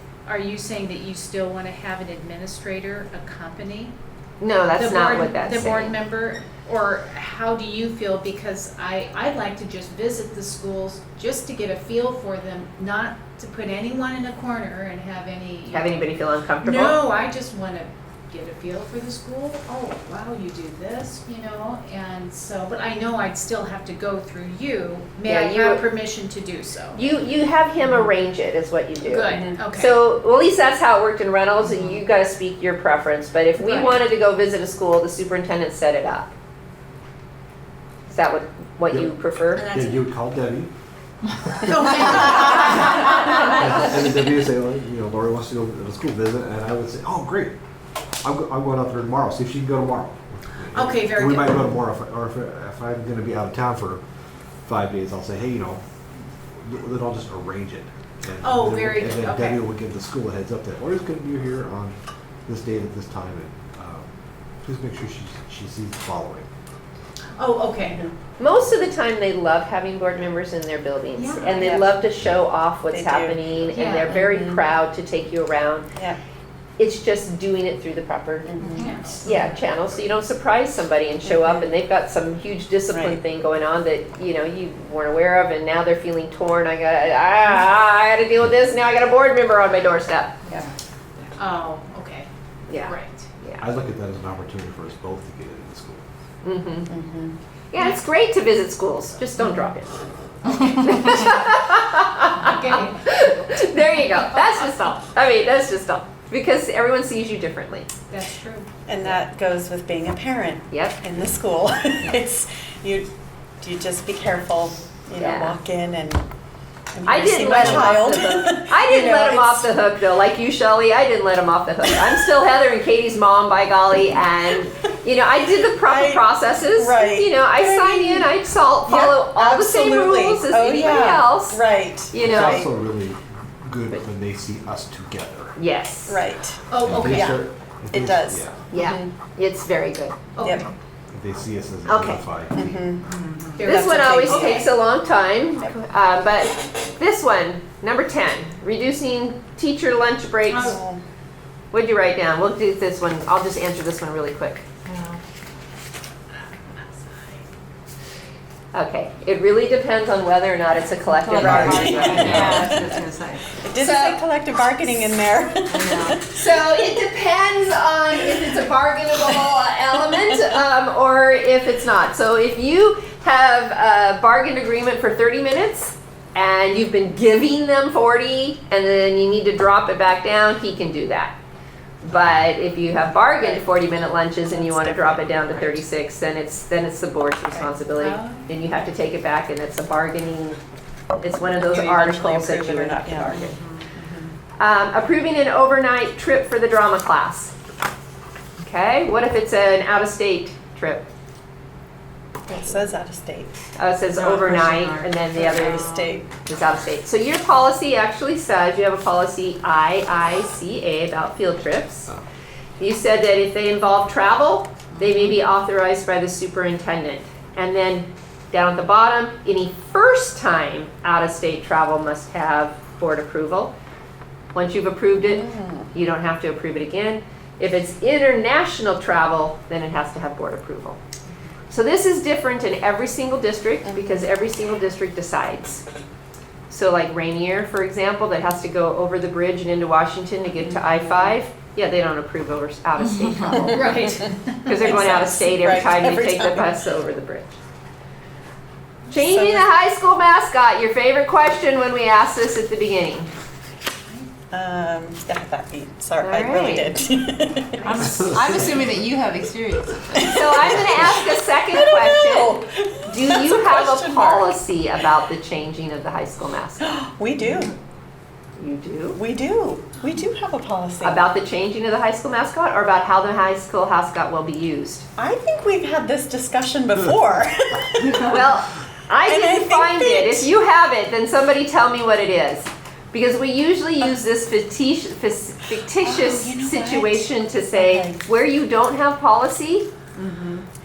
are you saying that you still want to have an administrator accompany? No, that's the not board- what that's The board saying. member, or how do you feel? Because I, I'd like to just visit the schools, just to get a feel for them, not to put anyone in a corner and have any. Have anybody feel uncomfortable? No, I just want to get a feel for the school. Oh, wow, you do this, you know, and so, but I know I'd still have to go through you. May I Yeah, you have would- permission to do so? You you have him arrange it is what you do. Good, okay. Mm-hmm. So well, at least that's how it worked in Reynolds. and You got to speak your preference. But if we Right. wanted to go visit a school, the superintendent set it up. Is that what what you prefer? And Yeah, you would call Debbie. that's- And then Debbie would say, "Well, you know, Lori wants to go to the school visit, and I would say, oh, great. I'm, go- I'm going out there tomorrow, see if she can go tomorrow. Okay, very We might good. go tomorrow, if I- or if, if I'm gonna be out of town for five days, I'll say, hey, you know, th- then I'll just arrange it. And Oh, then- very good, And then okay. Debbie would give the school a heads up that Lori's gonna be here on this date at this time, and, um, please make sure she, she sees the following. Oh, okay. Most of the time, they love having board members in their buildings, Yeah. and they Yeah. love to show off what's They do. happening, Yeah. Mm-hmm. and they're very Mhm. proud to take you around. Yeah. It's just doing it through the Mm-hmm. proper Yes. Yeah, channel, so you don't surprise somebody and show up and they've got some huge discipline Right. thing going on that, you know, you weren't aware of and now they're feeling torn, I got, ah, I gotta deal with this, now I got a board member on my doorstep. Yeah. Oh, okay, Yeah, great. I look at that as an opportunity for us both to get into the school. hmm Mhm. Yeah, it's great to visit schools, just don't drop it. Okay. There you go, that's just all, I mean, that's just all, because everyone sees you differently. That's true. And that goes with being a parent Yep, in the school. It's, you, you just be careful, you know, Yeah. walk in and. I'm I here to see didn't my let him off child. the hook. I didn't You know, let him off the it's- hook though, like you, Shelley. I didn't let him off the hook. I'm still Heather and Katie's mom, by golly, and you know I did the proper Right. processes. Right. You know I I sign mean- in, I sol- Yeah, follow all the same absolutely. rules as Oh, anybody yeah. else. Right. You It's know. also really good when they see us together. Yes. Right. Oh, If they okay, start- if It they- does. Yeah, Yeah. It's very good. okay. Yep. if they see us as a Okay. unified. Mm-hmm. Mm-hmm. Very This That's one okay. always Okay. takes a long time, Yep. uh, but this one, number ten, reducing teacher lunch breaks. Oh. What'd you write down? We'll do this one. I'll just answer this one really quick. Okay, it really depends on whether or not it's a collective Right. bargaining. Yeah. agreement. It did So- say collective bargaining in there. So it depends on if it's a bargainable element um, or if it's not. So if you have a bargain agreement for 30 minutes and you've been giving them 40 and then you need to drop it back down, he can do that. But if you have bargained 40 minute lunches and you want to drop it down to 36, then it's, then it's the board's responsibility. Oh. Then you have to take it back and it's a bargaining, it's one of those Do you eventually articles that approve you it or would not? have to Yeah. bargain. Um, approving an overnight trip for the drama class. Okay, what if it's an out-of-state trip? It says out of state. Oh, it says No, overnight, and then the Out of other state. is out-of-state. So your policy actually says, you have a policy IICA about field trips. You said that if they involve travel, they may be authorized by the superintendent. And then down at the bottom, any first-time out-of-state travel must have board approval. Once you've approved it, Mm. you don't have to approve it again. If it's international travel, then it has to have board approval. So this is different in every single Mm-hmm. district because every single district decides. So like Rainier, for example, that has to go over the bridge and into Washington to Mm-hmm. get to I-5, yeah, they don't approve over, out of state travel. Right. Because they're going out of Makes sense. state every Right, time you every take the time. bus over the bridge. Changing the high school mascot, your favorite question when we asked this at the beginning. Um, yeah, that beat, sorry, I All really right. did. I'm, I'm assuming that you have experience. So I'm gonna ask a second question. Do That's you a have a question mark. policy about the changing of the high school mascot? We do, You do? we do, we do have a policy. About the changing of the high school mascot or about how the high school mascot will be used? I think we've had this discussion before. Well, I And I didn't think find it. that- If you have it, then somebody tell me what it is. Because we usually use this fictitious, fictitious Oh, you know what? situation to say, Okay. Mm-hmm. where you don't have policy,